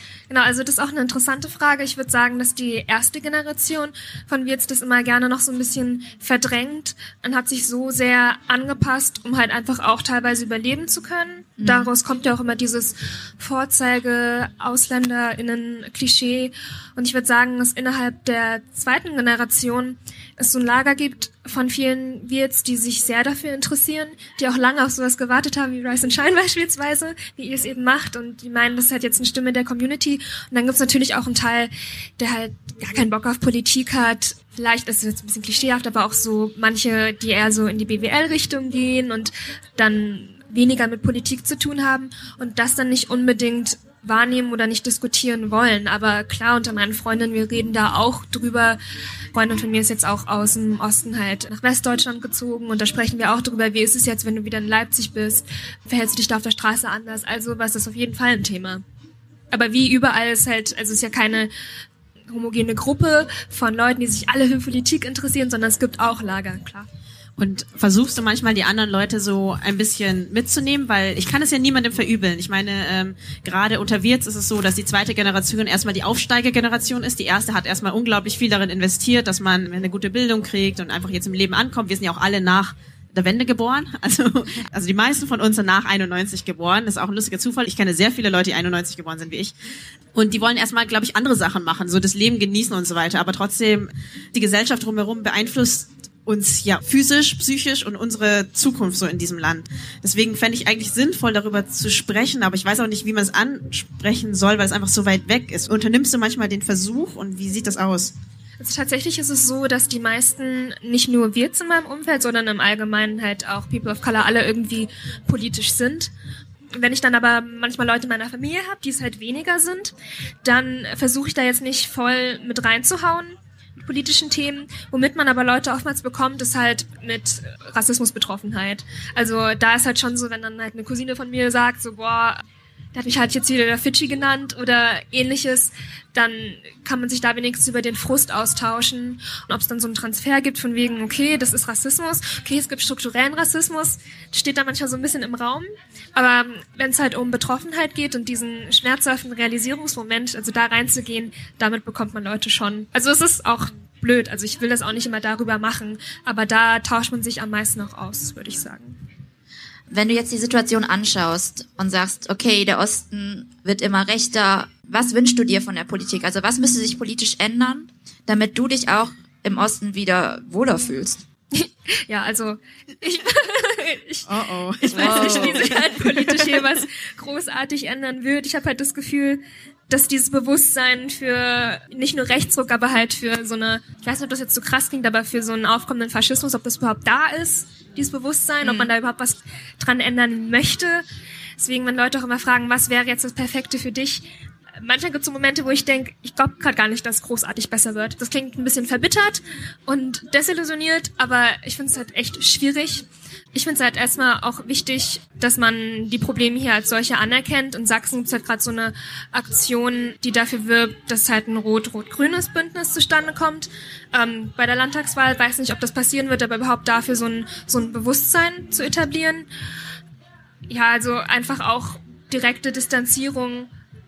Genau, also das ist auch eine interessante Frage. Ich würde sagen, dass die erste Generation von Wirts das immer gerne noch so ein bisschen verdrängt und hat sich so sehr angepasst, um halt einfach auch teilweise überleben zu können. Mhm. Daraus kommt ja auch immer dieses Vorzeige-AusländerInnen-Klischee. Und ich würde sagen, dass innerhalb der zweiten Generation es so ein Lager gibt von vielen Wirts, die sich sehr dafür interessieren, die auch lange auf sowas gewartet haben, wie Rise and Shine beispielsweise, wie ihr es eben macht und die meinen, das ist halt jetzt eine Stimme der Community. Und dann gibt's natürlich auch einen Teil, der halt gar keinen Bock auf Politik hat. Vielleicht ist es jetzt ein bisschen klischeehaft, aber auch so manche, die eher so in die BWL-Richtung gehen und dann weniger mit Politik zu tun haben und das dann nicht unbedingt wahrnehmen oder nicht diskutieren wollen. Aber klar, unter meinen Freundinnen, wir reden da auch drüber. Freundin von mir ist jetzt auch aus dem Osten halt nach Westdeutschland gezogen und da sprechen wir auch drüber, wie ist es jetzt, wenn du wieder in Leipzig bist? Verhältst du dich da auf der Straße anders? Also was ist auf jeden Fall ein Thema. Aber wie überall ist halt, also es ist ja keine homogene Gruppe von Leuten, die sich alle für Politik interessieren, sondern es gibt auch Lager, klar. Und versuchst du manchmal die anderen Leute so ein bisschen mitzunehmen, weil ich kann es ja niemandem verübeln. Ich meine, ähm, gerade unter Wirts ist es so, dass die zweite Generation erstmal die Aufsteigergeneration ist. Die erste hat erstmal unglaublich viel darin investiert, dass man eine gute Bildung kriegt und einfach jetzt im Leben ankommt. Wir sind ja auch alle nach der Wende geboren. Also, also die meisten von uns sind nach 91 geboren. Das ist auch ein lustiger Zufall. Ich kenne sehr viele Leute, die 91 geboren sind wie ich. Und die wollen erstmal, glaube ich, andere Sachen machen, so das Leben genießen und so weiter. Aber trotzdem, die Gesellschaft drumherum beeinflusst uns ja physisch, psychisch und unsere Zukunft so in diesem Land. Deswegen fände ich eigentlich sinnvoll, darüber zu sprechen, aber ich weiß auch nicht, wie man es ansprechen soll, weil es einfach so weit weg ist. Unternimmst du manchmal den Versuch und wie sieht das aus? Also tatsächlich ist es so, dass die meisten, nicht nur wir in meinem Umfeld, sondern im Allgemeinen halt auch People of Color alle irgendwie politisch sind. Wenn ich dann aber manchmal Leute in meiner Familie habe, die es halt weniger sind, dann versuche ich da jetzt nicht voll mit reinzuhauen politischen Themen, womit man aber Leute oftmals bekommt, ist halt mit Rassismusbetroffenheit. Also da ist halt schon so, wenn dann halt eine Cousine von mir sagt, so boah, der hat mich halt jetzt wieder der Fidschi genannt oder ähnliches, dann kann man sich da wenigstens über den Frust austauschen. Und ob es dann so einen Transfer gibt von wegen, okay, das ist Rassismus, okay, es gibt strukturellen Rassismus, steht da manchmal so ein bisschen im Raum, aber wenn es halt um Betroffenheit geht und diesen schmerzhaften Realisierungsmoment, also da reinzugehen, damit bekommt man Leute schon. Also es ist auch blöd, also ich will das auch nicht immer darüber machen, aber da tauscht man sich am meisten auch aus, würde ich sagen. Wenn du jetzt die Situation anschaust und sagst, okay, der Osten wird immer rechter, was wünschst du dir von der Politik? Also was müsste sich politisch ändern, damit du dich auch im Osten wieder wohler fühlst? Ja, also ich, ich, Oh oh. ich weiß nicht, wie sich halt politisch hier was großartig ändern wird. Ich habe halt das Gefühl, dass dieses Bewusstsein für nicht nur Rechtsruck, aber halt für so eine, ich weiß nicht, ob das jetzt so krass klingt, aber für so einen aufkommenden Faschismus, ob das überhaupt da ist, dieses Bewusstsein, ob man da überhaupt was dran ändern möchte. Deswegen, wenn Leute auch immer fragen, was wäre jetzt das Perfekte für dich, manchmal gibt es so Momente, wo ich denke, ich glaube gerade gar nicht, dass es großartig besser wird. Das klingt ein bisschen verbittert und desillusioniert, aber ich finde es halt echt schwierig. Ich finde es halt erstmal auch wichtig, dass man die Probleme hier als solche anerkennt. In Sachsen gibt es halt gerade so eine Aktion, die dafür wirbt, dass halt ein rot-rot-grünes Bündnis zustande kommt. Ähm, bei der Landtagswahl weiß nicht, ob das passieren wird, aber überhaupt dafür so ein, so ein Bewusstsein zu etablieren. Ja, also einfach auch direkte Distanzierung